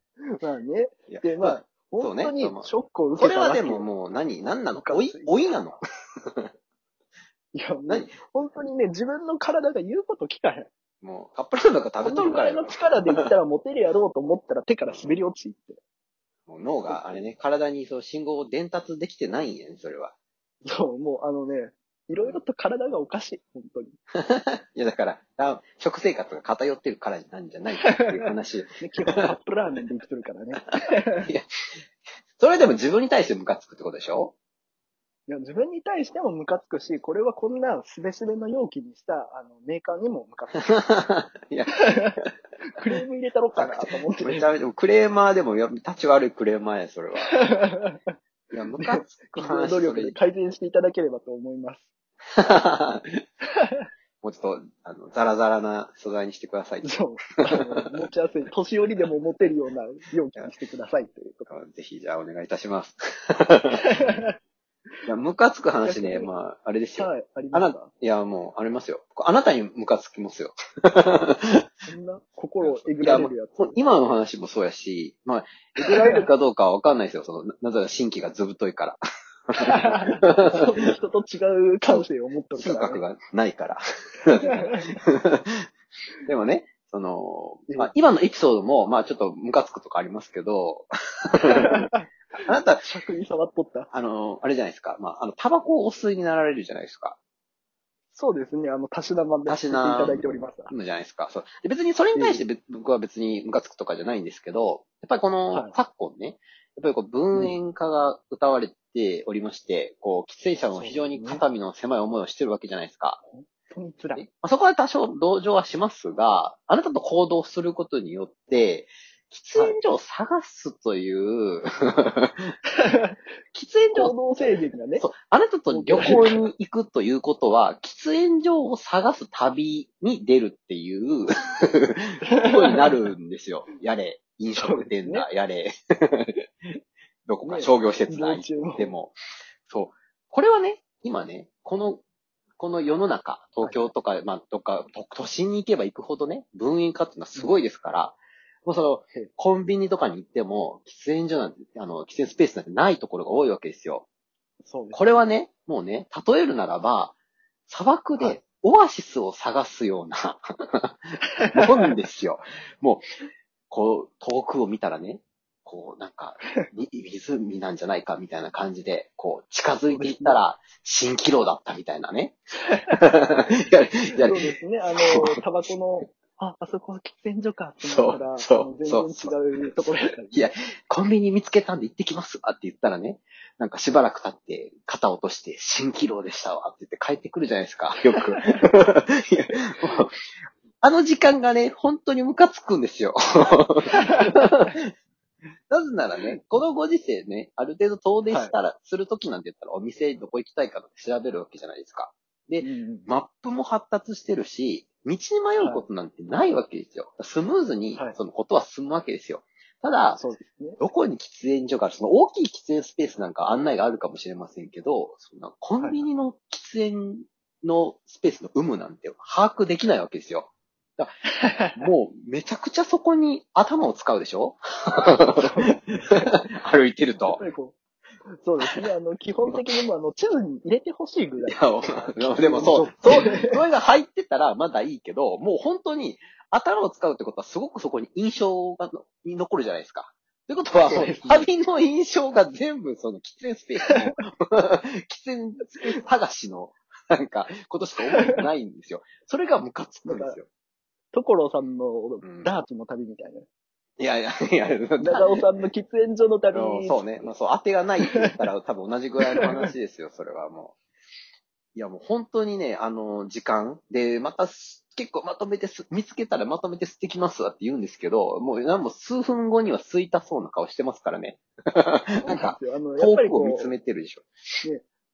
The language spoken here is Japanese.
まあね。い やで、ま あ、そう本ね当にショックを受こけれたわはけでももう何、何なのか老い、老いなのいや、もう何本当にね、自分の体が言うこと聞かへん。もう、カップラーメンとかこ食べとのるぐかららいのよ。力でいったらモテるやろうと思ったら手から滑り落ちていって。もう脳が、あれね、体にそう信号を伝達できてないんやね、それは。そう、もうあのね、いろいろと体がおかしい、本当に。いや、だから、あ食生活が偏ってるからなんじゃないかっていう話。 ね、基本カップラーメンで生きてるからね。それでも自分に対してムカつくってことでしょ いや自分に対してもムカつくし、これはこんなすべすべの容器にしたあのメーカーにもムカつく。いや、クレーム入れたろかなと思ってめる ち。ゃめちゃ、クレーマーでも、いや立ち悪いクレーマーや、それは。 いや、ムカつく話。努力で改善していただければと思います。 もうちょっと、あの、ザラザラな素材にしてください。 そう。あの持ちやすい。年寄りでも持てるような容器にしてくださいということ。ぜひ、じゃあお願いいたします。 いや、ムカつく話ね、まあ、あれですよ。はい、ありあまなすかいや、もう、ありますよ。あなたにムカつ きますよ。そんな心をえぐられるやつ。ほん今の話もそうやし、まあ、えぐられるかどうかはわかんないですよ。その、ななぜなら新規がずぶといから。そんな人と違う感性を持っとる嗅から、覚ね。がないから。 でもね、その、うんまあ、今のエピソードも、まあちょっとムカつくとかあります けど、あなた、尺に触っとった。あの、あれじゃないですか。まあ、あの、タバコをお吸いになられるじゃないですか。そうですね、あの、たしなまでさせていただいております。のじゃないですか。そう。で別にそれに対して別僕は別にムカつくとかじゃないんですけど、やっぱりこはいの昨今ね、やっぱりこう分煙化が歌われておりまして、こう、喫煙者も非常に肩身の狭い思いをしてるわけじゃないですか。本当に辛ねい。まあ、そこは多少同情はしますが、あなたと行動することによって、喫煙所を探すという、喫煙行所を、動制限がね。そう、あなたと旅行に行くということは、喫煙所を探す旅に出るっていう、ことになるんですよ。やれ、飲食店だ、やれ。 どこか商業施設だ、ね移動中もでも。そう。これはね、今ね、この、この世の中、東京とか、まあ、とか、都都心に行けば行くほどね、分煙化っていうのはすごいですから、もうそへえの、コンビニとかに行っても、喫煙所なんて、あの、喫煙スペースなんてないところが多いわけですよ。そうです。これはね、もうね、例えるならば、砂漠はでオアシスを探すような、もんですよ。もう、こう、遠くを見たらね、こう、なんか、み湖なんじゃないかみたいな感じで、こう、近づいていったら、蜃気楼だったみたいなね。いやいやそうですね、あその、タバコの、あ、あそこ喫煙所かってそ思うったら、そうあの全そう然違うところやったり。コンビニ見つけたんで行ってきますわって言ったらね、なんかしばらく経って、肩落として、蜃気楼でしたわって言って帰ってくるじゃないですか、よく。 いやもうあの時間がね、本当にムカつくんですよ。 なぜならね、このご時世ね、ある程度遠出したら、するときなんて言ったら、お店どこ行きたいかとか調べるわけじゃないですか。うんマップも発達してるし、道に迷うことなんてないわけですよ。スムーズにはい、そのことは進むわけですよ。たうだん、そうですね。どこに喫煙所がある、その大きい喫煙スペースなんか案内があるかもしれませんけど、そんなコンビニの喫煙のスペースの有無なんて把握できないわけですよ。だもうめちゃくちゃそこに頭を使うでしょ 歩いてるやっとぱ。りこうそうですね、あの、基本的にもうあの、地図に入れてほしいぐらいい。やおで もそう、そう、それが入ってたらまだいいけど、もう本当に頭を使うってことはすごくそこに印象がのに残るじゃないですか。ということは、もそううですね旅の印象が全部その喫煙スペースの、 喫煙スペース探しの、なんか、ことしか思ってないんですよ。それがムカつくんですよ。所さんんのダーツの旅みたいな。いやいやいや、長尾さんの喫煙所のあ旅。のそうね。まあそう、当てがないって言ったら 多分同じぐらいの話ですよ、それはもう。いやもう本当にね、あの、時間で、またす結構まとめてす、見つけたらまとめて吸ってきますわって言うんですけど、もうなんも数分後には吸いたそうな顔してますからね。なんか、あの、やっ遠ぱりくこを見つう、めてるでしょ。